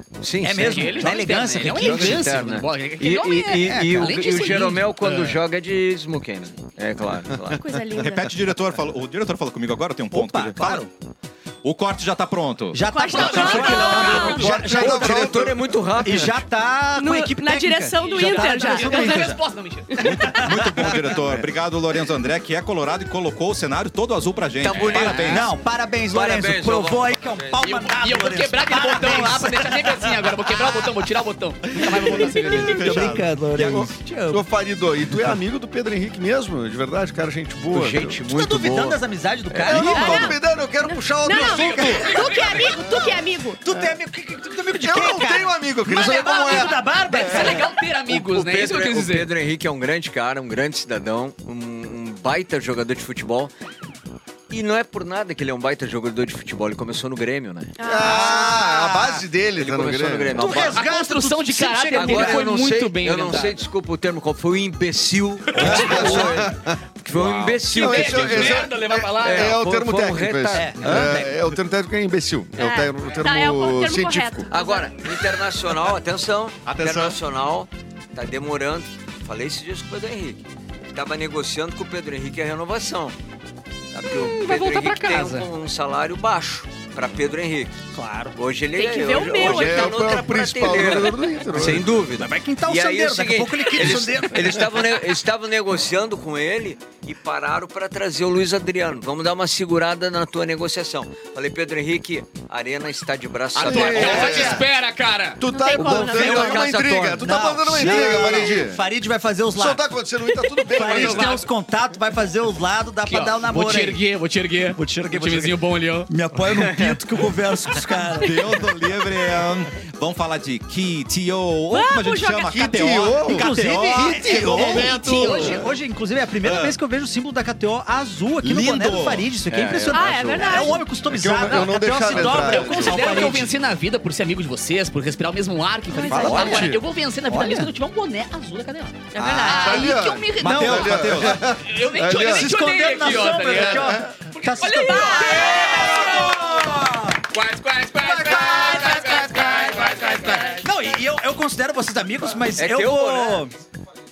Sim, É sim. mesmo? Ele Na joga de elegância, terno, né? que Ele é um elegância. Externo. mano. Bom, aquele né? E, homem é- e- é, e o, além de e o ser Jeromel, lindo, quando é. joga, é de smoking. né? É claro, claro. Coisa linda. Repete, o diretor. falou- o diretor falou comigo agora, tem um ponto. Opa, que ele- Fala. claro. O corte já tá pronto. Já tá Corte na pronto. bola. Já- já Pô, tá o diretor pronto. é muito rápido. E já tá com No- a equipe na técnica. direção do tá Inter, na já. direção do Eu não Inter. tenho resposta, não, mentira. Muito bom, diretor. Obrigado, Lorenzo André, que é colorado e colocou o cenário todo azul pra gente. Tá bonito. Parabéns. Não, parabéns, Lourenço. Parabéns, Provou João. aí que é um pau E eu- mandado, E eu vou Lourenço. quebrar aquele botão Parabéns. lá pra deixar regazinha agora. Vou quebrar o botão, vou tirar o botão. Nunca mais vou assim. botar cerveja. Tô Fechado. brincando, Lourenço. Te amo. Ô, Farido, e tu é amigo do Pedro Henrique mesmo? De verdade, cara, gente boa. Gente, Tu tá muito duvidando boa. das amizades do Eu cara? não tô Não. duvidando, eu quero puxar outro Não, assunto. não. Tu que é amigo, tu que é amigo. Tu tem amigo, que- que- tu tem amigo de Eu quem, não cara? tenho amigo, eu queria Mas saber levar como amigo é. da barba? É legal ter amigos, O né? É Isso que eu Pedro, quis o dizer. Pedro Henrique é um grande cara, um grande cidadão, um, um baita jogador de futebol. E não é por nada que ele é um baita jogador de futebol. Ele começou no Grêmio, né? Ah, a base dele Ele tá no começou no Grêmio. Grêmio. Tu Uma ba- resgata A construção de tu sempre caráter chega dele Agora, foi eu não muito sei, bem Eu não orientada. sei, desculpa o termo, qual foi o imbecil que expulsou ele. Porque foi um imbecil. Não, que esse- expulsou ele. esse- Merda, levar pra lá. É, é o Foi- termo foi um técnico esse. reta- É, é o termo técnico é imbecil. É, o É. termo, o termo Tá, é o termo científico. correto. Agora, internacional, atenção. Atenção. Internacional, tá demorando. Falei esses dias com o Pedro Henrique. Ele tava negociando com o Pedro Henrique a renovação. Tá? Porque o vai Pedro voltar pra Henrique casa. tem um, um salário baixo para Pedro Henrique. Claro. Hoje ele Tem que ver o hoje, meu, hoje ele É, tá o- é noutra o principal prateleira. jogador do Inter. né? hoje. Sem dúvida. Vai quintar o E aí é sandeiro, o daqui a pouco ele quita o eles, sandeiro. eles estavam ne- eles estavam negociando com ele e pararam para trazer o Luiz Adriano. Vamos dar uma segurada na tua negociação. Falei, Pedro Henrique, a Arena está de braço A tua aberto. casa te espera, cara. Tu tá tem como, plantando né? Não, uma casa intriga. torna. Tu tá Não, plantando uma não, intriga, não, não. Maridi. Farid vai fazer os Só lados. tá acontecendo ruim, tá tudo bem. Farid Maridi. tem os contatos, vai fazer os lados, dá Aqui, pra ó. dar o namoro Vou te aí. erguer, vou te erguer. Vou te erguer, Um vou te timezinho bom ali, ó. Me apoia no pinto que eu converso com os caras. Deus do livre. Vamos falar de KTO, ou como a gente Vamos jogar- chama, KTO. KTO. Inclusive, KTO, chegou o é, momento. sim, hoje, hoje, inclusive, é a primeira Ah. vez que eu vejo o símbolo da KTO azul aqui Lindo. no boné do Farid. Isso aqui é, É, impressionante. Ah, é verdade. um homem customizado. É que eu- eu não a KTO se deixava dobra. entrar. Eu É, considero que eu Farid. venci na vida por ser amigo de vocês, por respirar o mesmo ar que Farid. Coisa Agora, boa. eu vou vencer na vida Olha. mesmo quando eu tiver um boné azul da cadeira. É verdade. tá Aí ali, ó. que eu me... Não, Mateus, olha. Mateus. eu nem ali, te eu nem ó. Se te olhei escondendo na aqui, ó, tá sombra. ligado? aqui, ó. Tá se Olha aí. escondendo. Quais, quais, quais, quais, quais, quais, quais, quais, quais, quais. Não, e eu, eu considero vocês amigos, mas É eu né? teu vou... boné.